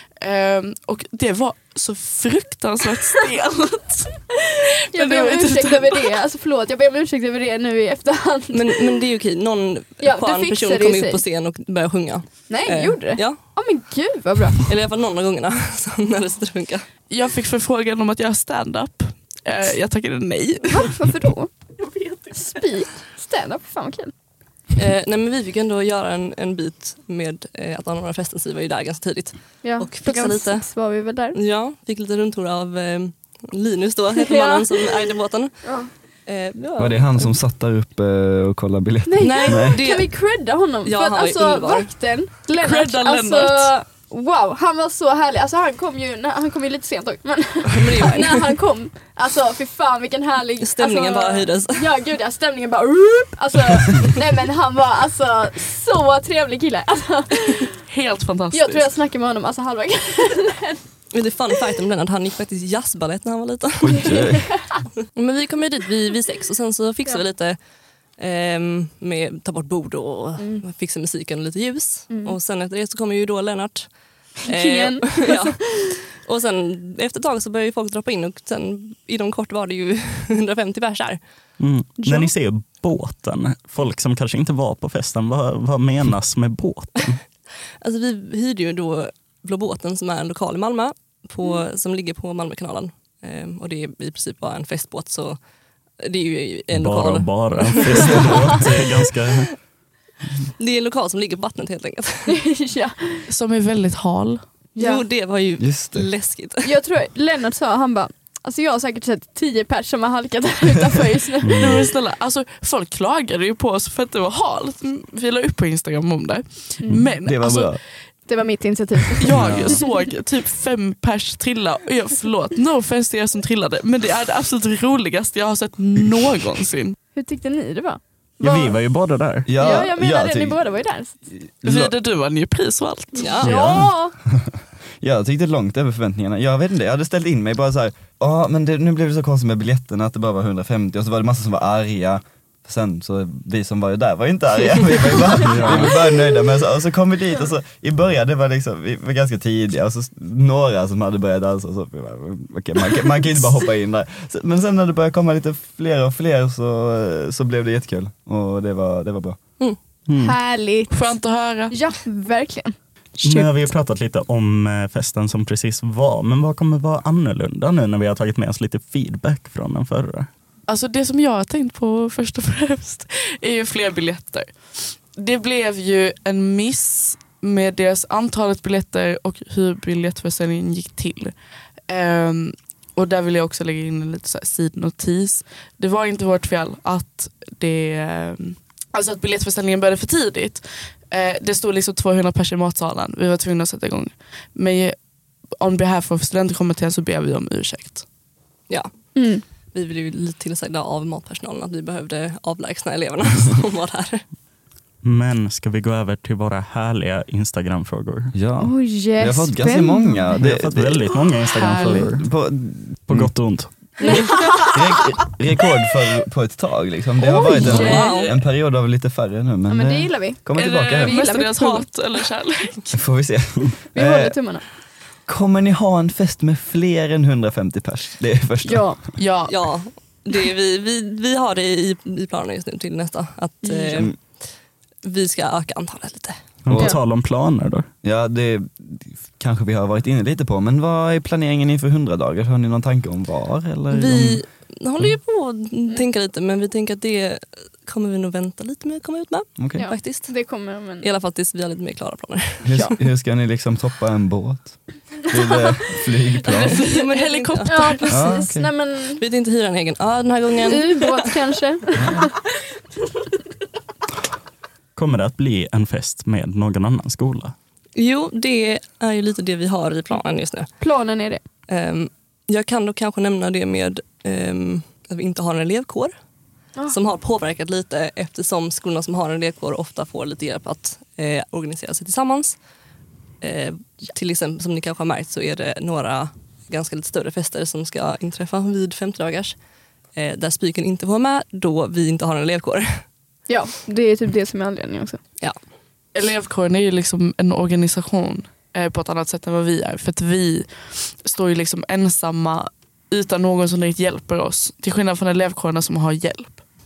Ehm, och det var så fruktansvärt stelt. Jag ber om ursäkt över det, alltså förlåt, jag ber om ursäkt över det nu i efterhand. Men, men det är ju okej, någon Ja, du skön fixar person det i kom sig. ut på scen och började sjunga. Eh, Nej, gjorde det? Ja, Ja men gud vad bra. eller i alla fall någon av gångerna som när det sitter och funkar. Jag fick förfrågan om att göra stand-up. Eh, jag tackade nej. Va? Varför då? Spik, stand-up, fan vad kul. Eh, nej men vi fick ändå göra en, en bit med eh, att anordna festen så vi var ju där ganska tidigt. Ja, Och fixa klockan lite. sex var vi väl där. Ja, fick lite rundtur av eh, Linus då, heter Ja. mannen som ägde båten. Ja. Eh, ja. Var det han som satt där uppe och kollade biljetter? Nej, Nej, kan vi det, credda honom? Ja, För att han var ju alltså underbar. vakten, Lennart, Credda alltså, Lennart. Wow, han var så härlig. Alltså han kom ju, nej, han kom ju lite sent dock. Men Men det är ju- när han kom, alltså fy fan vilken härlig... Stämningen alltså, bara höjdes. Ja gud ja, stämningen bara alltså, nej men han var alltså så trevlig kille. Alltså, Helt fantastiskt. jag tror jag snackade med honom alltså halva Men det är fun fact om Lennart, han gick faktiskt jazzbalett när han var liten. Oj, oj. Men vi kom ju dit vid, vid sex och sen så fixade Ja. vi lite ehm, med ta bort bord och Mm. fixa musiken och lite ljus. Och sen efter det så kommer ju då Lennart. Eh, Igen. ja. Och sen efter ett tag så börjar ju folk droppa in och sen inom kort var det ju 150 pers här. Mm. Ja. När ni ser båten, folk som kanske inte var på festen, vad, vad menas med båten? Alltså vi hyrde ju då Blå båten som är en lokal i Malmö på, som ligger på Malmökanalen. Ehm, och det är i princip bara en festbåt så det är ju en bara lokal. och bara, festbåt. Det är ganska... Det är en lokal som ligger på vattnet helt enkelt. ja. Som är väldigt hal. Mm. Ja. Jo det var ju Just det. läskigt. Jag tror Lennart sa, han bara Alltså jag har säkert sett tio pers som har halkat här utanför just Mm. nu. Nej, Mm. men snälla, alltså, folk klagade ju på oss för att det var halt. Mm, Vi la upp på Instagram om det. Men Det var alltså, bra. Det var mitt initiativ. jag såg typ fem pers trilla. Och jag, förlåt, no offense till er som trillade. Men det är det absolut roligaste jag har sett någonsin. Hur tyckte ni det var? Ja, vi var ju båda där. Ja, jag menar det, ni tyck- båda var ju där. la- Vida, du vann ju pris och allt. Ja. Ja! Jag tyckte långt över förväntningarna. Jag vet inte, jag hade ställt in mig bara så här. ja men det, nu blev det så konstigt med biljetterna att det bara var 150 och så var det massa som var arga. Sen så vi som var ju där var ju inte arga, vi var ju bara, vi var bara nöjda med så, och så kom vi dit och så i början det var liksom, vi var ganska tidiga och så s- några som hade börjat dansa och så, vi bara, okej, man, kan- man kan ju inte bara hoppa in där. Så, men sen när det började komma lite fler och fler så, eh, så blev det jättekul och det var, det var bra. Mm. Härligt. Skönt att höra. Ja, verkligen. Nu har vi ju pratat lite om eh, festen som precis var, men vad kommer vara annorlunda nu när vi har tagit med oss lite feedback från den förra? Alltså det som jag har tänkt på först och främst är ju fler biljetter. Det blev ju en miss med deras antalet biljetter och hur biljettförsäljningen gick till. Ehm, och där vill jag också lägga in en liten så här sidnotis. Det var inte vårt fel att, det, ehm, alltså att biljettförsäljningen började för tidigt. Eh, det stod liksom 200 personer i matsalen. Vi var tvungna att sätta igång. Men eh, on behalf of studentkommittén så ber vi om ursäkt. Ja. Mm. Vi blev ju lite tillsagda av matpersonalen att vi behövde avlägsna eleverna som var där. Men ska vi gå över till våra härliga Instagram-frågor? Ja, Oj, vi har fått ganska många. Vi har fått väldigt många Instagram-frågor. på, På gott och ont. Re- rekord för, på ett tag liksom. Det har Oj. varit Wow. en, en period av lite färre nu men, Ja, men det eh, gillar vi. kommer tillbaka. eller här. vi- mestadels hat eller kärlek. Får vi se. Vi Eh, håller tummarna. kommer ni ha en fest med fler än 150 pers? Det är första. Ja. Ja. Ja, det är vi, vi, vi har det i, i planen just nu till nästa. Att eh, Mm. vi ska öka antalet lite. Men på Ja. tal om planer då. Ja, det kanske vi har varit inne lite på, men vad är planeringen inför 100 dagar? Har ni någon tanke om var? Eller Vi håller ju på att tänka lite men vi tänker att det kommer vi nog vänta lite med att komma ut med. om, Okej. Ja. Faktiskt. Det kommer om en... I alla fall tills vi har lite mer klara planer. hur, hur ska ni liksom toppa en båt? Blir det flygplan? Ja, men helikopter. Ja, precis. Ja, okej. Nej men, Vi vill inte hyra en egen ö den här gången. ubåt kanske. Kommer det att bli en fest med någon annan skola? Jo, det är ju lite det vi har i planen just nu. Planen är det. Ehm, jag kan då kanske nämna det med ehm, att vi inte har en elevkår. Ah. Som har påverkat lite eftersom skolorna som har en elevkår ofta får lite hjälp att eh, organisera sig tillsammans. Eh, till exempel som ni kanske har märkt så är det några ganska lite större fester som ska inträffa vid 50 dagars. Eh, där Spiken inte får vara med då vi inte har en elevkår. Ja, det är typ det som är anledningen också. ja. Elevkåren är ju liksom en organisation eh, på ett annat sätt än vad vi är. För att vi står ju liksom ensamma utan någon som riktigt hjälper oss. Till skillnad från elevkårerna som har hjälp.